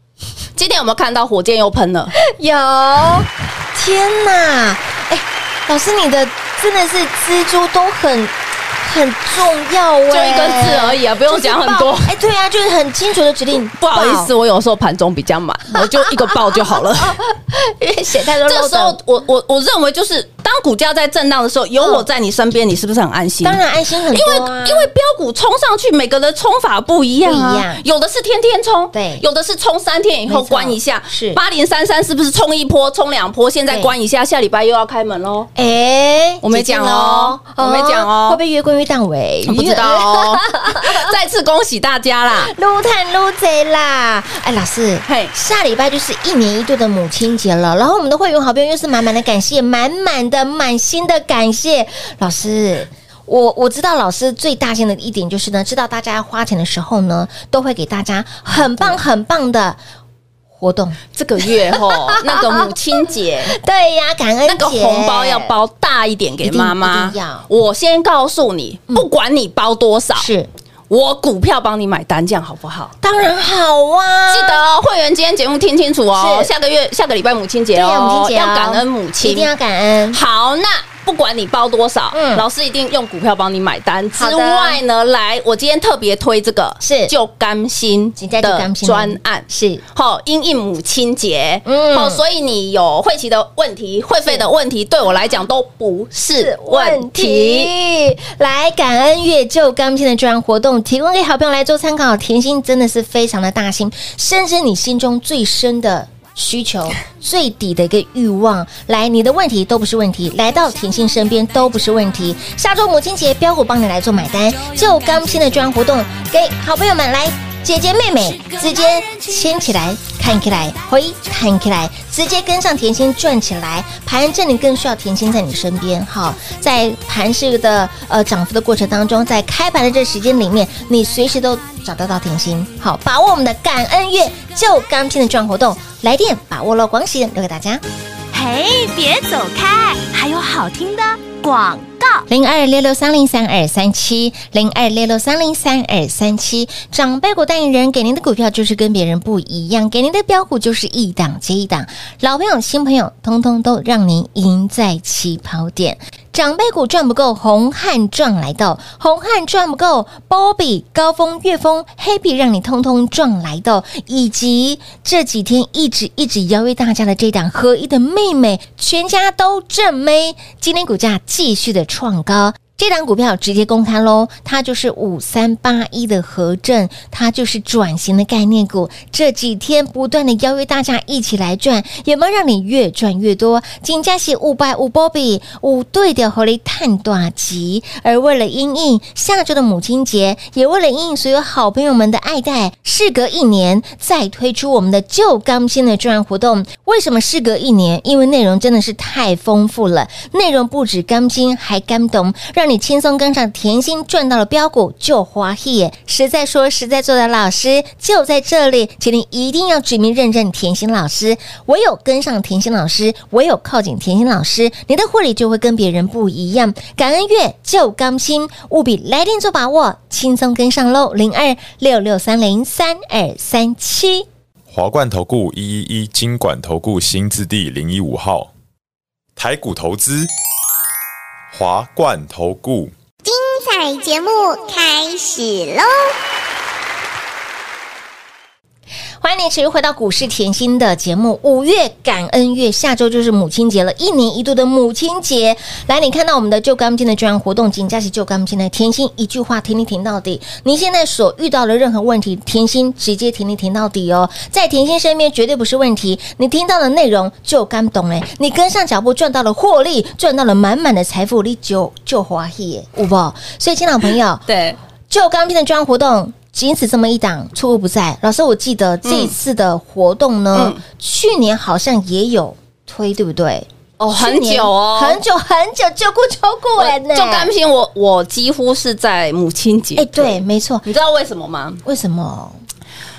今天有没有看到火箭又喷了？有，天哪，哎，老师你的真的是蜘蛛都很很重要哎，就一个字而已，已啊，不用讲很多。哎，对啊，就是很清楚的指令， 不好意思，我有时候盘中比 较满，我就一个爆就好了。 因为写太多这漏个时候斗，，我我我认为就是当股价在震荡的时候，有我在你身边，你是不是很安心？当。然安心很因为多啊，因为标股冲上去，每个人冲法不一样不一啊样，有的是天天冲，对有的是冲三天以没后错关一下，是八零三三是不是冲一波、冲两波，现在对关一下，下礼拜又要开门喽。哎，我没讲哦解禁了我没讲哦会不会越滚越蛋尾？啊不知道哦。 再次恭喜大家啦！撸探撸贼啦！哎，老师，嘿下礼拜就是一年一度的母亲节了，然后我们的会员好朋友又是满满的感谢，满满的满心的感谢老师。我我知道老师最大心的一点就是呢，知道大家花钱的时候呢，都会给大家很棒很棒的活动。这个月 吼，那个母亲节，对呀、感恩 那个节红包要包大一点一给妈定一妈定要。嗯我先告诉你，不管你包多少，是我股票帮你买单，这样好不好？当然好啊，记得哦，会员今天节目听清楚哦，是下个月下个礼拜母亲节对呀母哦亲，节哦要感恩母一定亲。要感恩。好，那不管你包多少，嗯老师一定用股票帮你买单。之好的外呢，来，我今天特别推这个是就甘心请再就甘的心专案，是好，因应母亲节，嗯嗯，好，所以你有会期的问题、会费的问题，对我来讲都不是问题。来感恩月旧钢琴的专案活动，提供给好朋友来做参考。甜心真的是非常的大心，甚至你心中最深的。需求最底的一个欲望，来，你的问题都不是问题，来到甜心身边都不是问题。下周母亲节，标股帮你来做买单，旧钢琴的专案活动给好朋友们来，姐姐妹妹之间牵起来，看起来，回看起来，直接跟上甜心转起来。盘这里更需要甜心在你身边哈，在盘市的呃涨幅的过程当中，在开盘的这时间里面，你随时都找得到甜心。好，把握我们的感恩月就刚性的赚活动，来电把握了，光时间留给大家。嘿，别走开，还有好听的广告。零二六六三零三二三七，零二六六三零三二三七。长辈股代言人给您的股票就是跟别人不一样，给您的标股就是一档接一档，老朋友、新朋友，通通都让您赢在起跑点。长辈股赚不够，红汉赚来的，红汉赚不够，波比、高峰、岳峰、黑比让你通通赚来的，以及这几天一直一直邀约大家的这档合一的妹妹，全家都正妹，今天股价继续的创高。这档股票直接公开喽，它就是五三八一的和正，它就是转型的概念股。这几天不断的邀约大家一起来赚，有没有让你越赚越多？金佳喜五百五波比五对的和你探短集，而为了因应下周的母亲节，也为了因应所有好朋友们的爱戴，事隔一年再推出我们的旧钢筋的专案活动。为什么事隔一年？因为内容真的是太丰富了，内容不止钢筋，还干懂，让你轻松跟上甜心赚到了标股就花嘿。实在说，实在做的老师就在这里，请你一定要指名认证甜心老师。唯有跟上甜心老师，唯有靠近甜心老师，你的获利就会跟别人不一样。感恩月就刚心，务必来电做把握，轻松跟上喽！零二六六三零三二三七。华冠投顾一一一金管投顾新字第零一五号，台股投资，华冠投顾。彩节目开始喽！欢迎你持续回到股市甜心的节目。五月感恩月，下周就是母亲节了，一年一度的母亲节。来，你看到我们的旧干金的专案活动，锦佳琪旧干金的甜心一句话，停你停到底。您现在所遇到的任何问题，甜心直接停你停到底哦。在甜心身边绝对不是问题，你听到的内容就干懂嘞，你跟上脚步赚到了获利，赚到了满满的财富，你就就华喜耶，有不？所以，亲老朋友，对，就刚变的专案活动，仅此这么一档，出乎不在。老师，我记得这一次的活动呢，嗯去年好像也有推，对不对？哦，很去年久哦，很久很久，就过超过完呢。就甘心我我几乎是在母亲节，哎，对，，没错。你知道为什么吗？为什么？